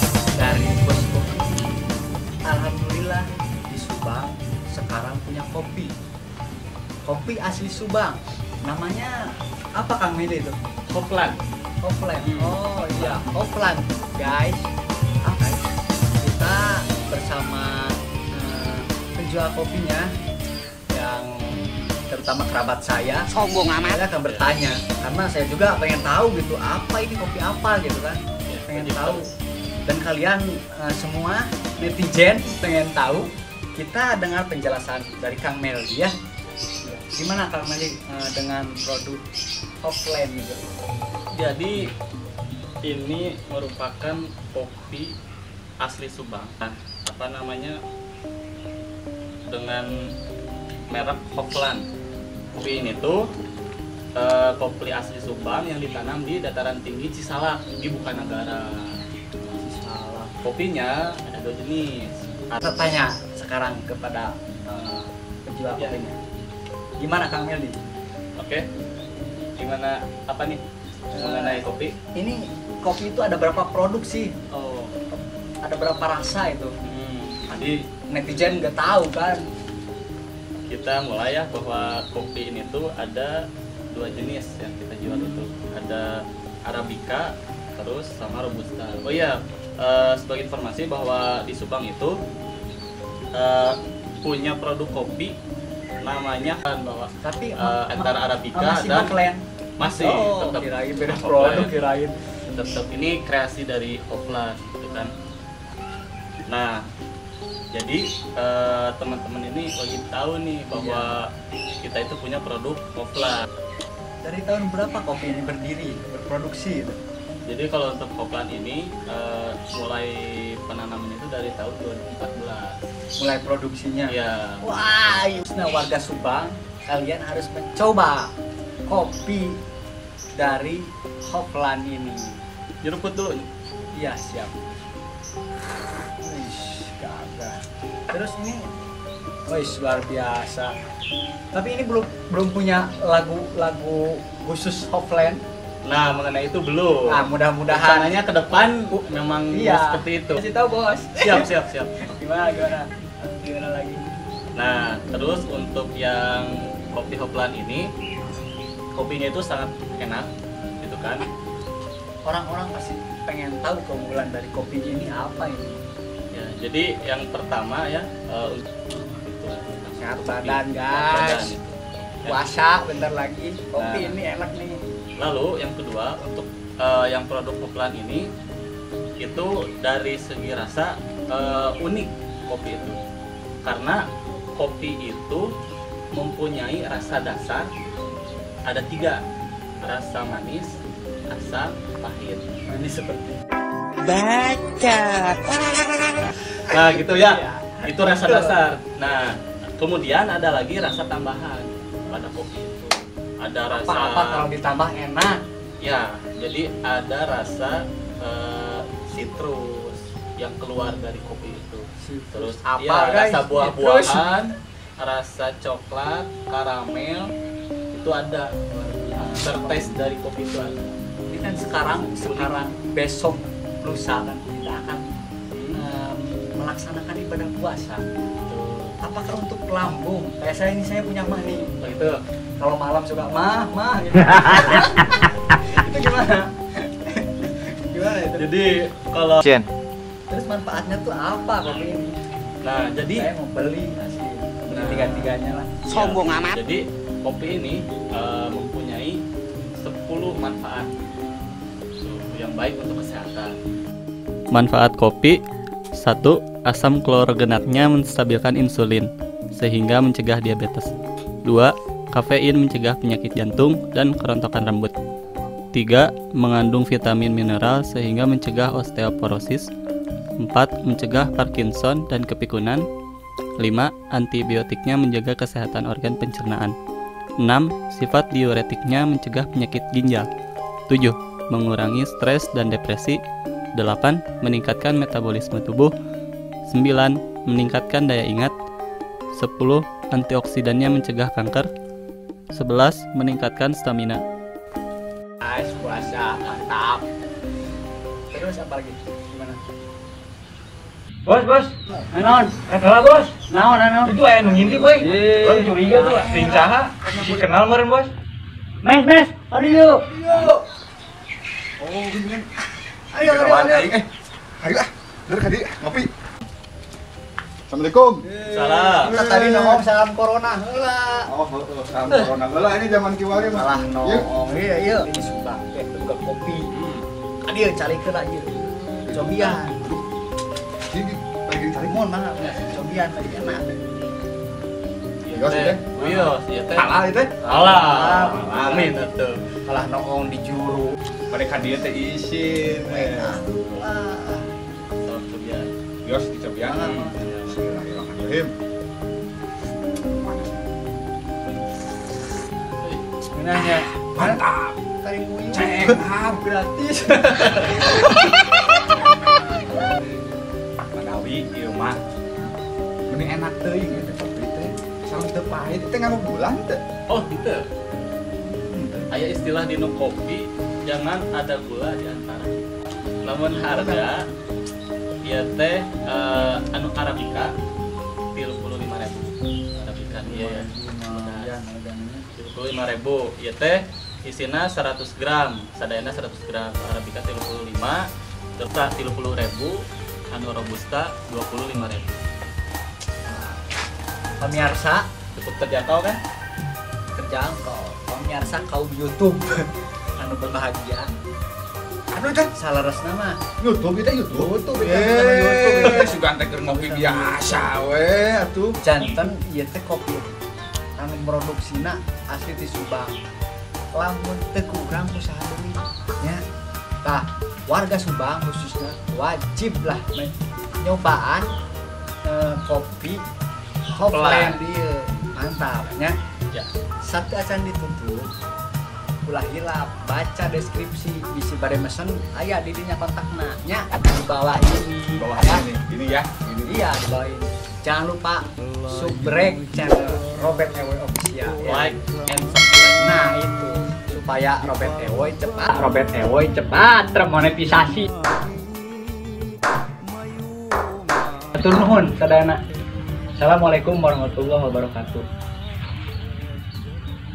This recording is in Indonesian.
dari bos kopi Alhamdulillah di Subang sekarang punya kopi Kopi asli Subang Namanya apa Kang Mili itu? Koplan. Offline. Oh iya, offline, guys. Apa? Kita bersama eh, penjual kopinya yang terutama kerabat saya. sombong amat Saya akan bertanya karena saya juga pengen tahu gitu apa ini kopi apa gitu kan. Ya, Pengen tahu. Dan kalian eh, semua netizen pengen tahu. Kita dengar penjelasan dari Kang Meldi ya. Gimana Kang Meldi eh, dengan produk offline gitu? Jadi ini merupakan kopi asli Subang. Apa namanya? Dengan merek Hofland. Kopi ini tuh eh, kopi asli Subang yang ditanam di dataran tinggi Cisalak di Bukanagara. Salah. Kopinya ada dua jenis. Kita tanya sekarang kepada eh, penjual Ya. kopinya. Gimana Kang Meldi? Oke. Gimana apa nih mengenai kopi? Ini kopi itu ada berapa produk sih? Oh, Ada berapa rasa itu? hmm, jadi Netizen nggak tahu kan? Kita mulai ya bahwa kopi ini tuh ada dua jenis yang kita jual itu ada arabica terus sama robusta oh iya eh, sebagai informasi bahwa di Subang itu eh, punya produk kopi namanya kan bahwa Tapi ma- antara arabica masih dan Hopland. masih oh, tetap kirain beda produk kirain. tetap ini kreasi dari Hopland gitu kan nah jadi eh, teman-teman ini wajib tahu nih bahwa kita itu punya produk Hopland Dari tahun berapa kopi ini berdiri, berproduksi jadi kalau untuk Hopland ini eh, mulai penanaman itu dari tahun 2014 Mulai produksinya. ya Wah, nah warga Subang, kalian harus mencoba kopi dari Hopland ini. jeruput dulu Iya siap. Terus ini, wih luar biasa. Tapi ini belum belum punya lagu-lagu khusus Hopland. nah mengenai itu belum Nah, mudah-mudahan. rencananya ke depan memang Iya. seperti itu Kasih tahu bos. siap siap siap gimana gimana? Gimana lagi? Nah, terus untuk yang kopi Hopland ini, kopinya itu sangat enak, gitu kan? Orang-orang pasti pengen tahu keunggulan dari kopi ini apa ini. Jadi yang pertama ya, eh, untuk itu, Sehat badan guys. badan. Puasa bentar lagi. Kopi Nah. ini enak nih. Lalu yang kedua untuk eh, yang produk Hopland ini itu dari segi rasa eh, unik kopi itu, karena kopi itu mempunyai rasa dasar ada tiga, rasa manis, asam, pahit. Ini seperti bacot Nah gitu ya, Iya. itu rasa dasar. Nah kemudian ada lagi rasa tambahan pada kopi itu. Ada rasa, apa-apa kalau ditambah enak. ya, jadi ada rasa eh, citrus yang keluar dari kopi itu. Terus apa ya, guys? rasa buah-buahan, rasa coklat, karamel itu ada. Tertaste dari kopi itu ada. Ini kan sekarang sekarang besok lusa kan melaksanakan ibadah puasa. Apakah untuk lambung? Kayak saya ini saya punya mah nih. Begitu. Kalau malam suka mah mah. Gitu. itu gimana? gimana itu? Jadi kalau Terus manfaatnya tuh apa kopi ini? nah jadi Saya mau beli asli. Beli Nah. tiga-tiganya lah. sombong Ya, amat Jadi kopi ini eh, mempunyai 10 manfaat yang baik untuk kesehatan. Manfaat kopi satu Asam klorogenatnya menstabilkan insulin sehingga mencegah diabetes. 2. Kafein mencegah penyakit jantung dan kerontokan rambut. 3. Mengandung vitamin mineral sehingga mencegah osteoporosis. 4. Mencegah Parkinson dan kepikunan. 5. Antibiotiknya menjaga kesehatan organ pencernaan. 6. Sifat diuretiknya mencegah penyakit ginjal. 7. Mengurangi stres dan depresi. 8. Meningkatkan metabolisme tubuh. 9. Meningkatkan daya ingat. 10. Antioksidannya mencegah kanker 11. Meningkatkan stamina Ais puasa mantap. Terus apa lagi? Gimana? Bos, bos. Naon? Kenal bos. Naon naon? Itu aya nu ngintip euy. Orang curiga tuh, ting saha? Si kenal meureun, bos. Mes mes, aduh yuk. Oh, gini kan. Ayo ayo ayo. Eh, ayo ah. Dari kadi ngopi. Assalamualaikum. Salam Kita tadi nongol salam corona heula. Oh, oh, salam corona. Heula ini zaman kiwari mah. Salah Yuk. nongol. Iya iya. Ini sumbang teh juga kopi. Adio cari ke lagi. Cobian. Ini lagi cari maaf ya. Cobian lagi enak. Yos, teh. Wios, iya teh Halal itu. Alah, amin atuh Kalah nongol di juru. Mereka dia teh isin. Enak. Yos dicobian. Bismillahirrahmanirrahim. Minahnya. Mantap. Kari kuyu. Cengap. gratis. Madawi ieu mah. Mending enak teuing gitu kopi teh. Salam teu pahit teh nganu bulan teh. Oh gitu Aya istilah di kopi Jangan ada gula di antara Namun harga Iya teh eh, Anu Arabica Tilu puluh lima ribu Arabica iya ya lima ribu Iya teh Isina 100 gram Sadayana 100 gram Arabica tilu puluh lima Terus tilu puluh ribu Anu Robusta dua puluh lima ribu Pemirsa, Cukup terjangkau kan? terjangkau. Pemirsa kaum YouTube anu berbahagia. Anu teh Salah resna mah. YouTube itu YouTube. YouTube, sama YouTube, teh keur ngopi biasa we atuh. Janten ieu teh kopi anu produksina asli di Subang. Lamun teu kurang usaha deui nya. Tah, warga Subang khususnya wajib lah nyobaan eh, kopi Pelan. Hopland dia mantap nya. Ya Satu acan ditutup ulah hilap baca deskripsi bisi bare mesen aya di dinya kontakna nya di bawah ini Bawah ya. ini, ini ya. Ini Iya, di bawah ini. Jangan lupa subrek channel Robert Ewoy Official. ya. Like and subscribe Nah itu supaya Robert Ewoy cepat Robert Ewoy cepat termonetisasi. Atur nuhun sadayana. Assalamualaikum warahmatullahi wabarakatuh.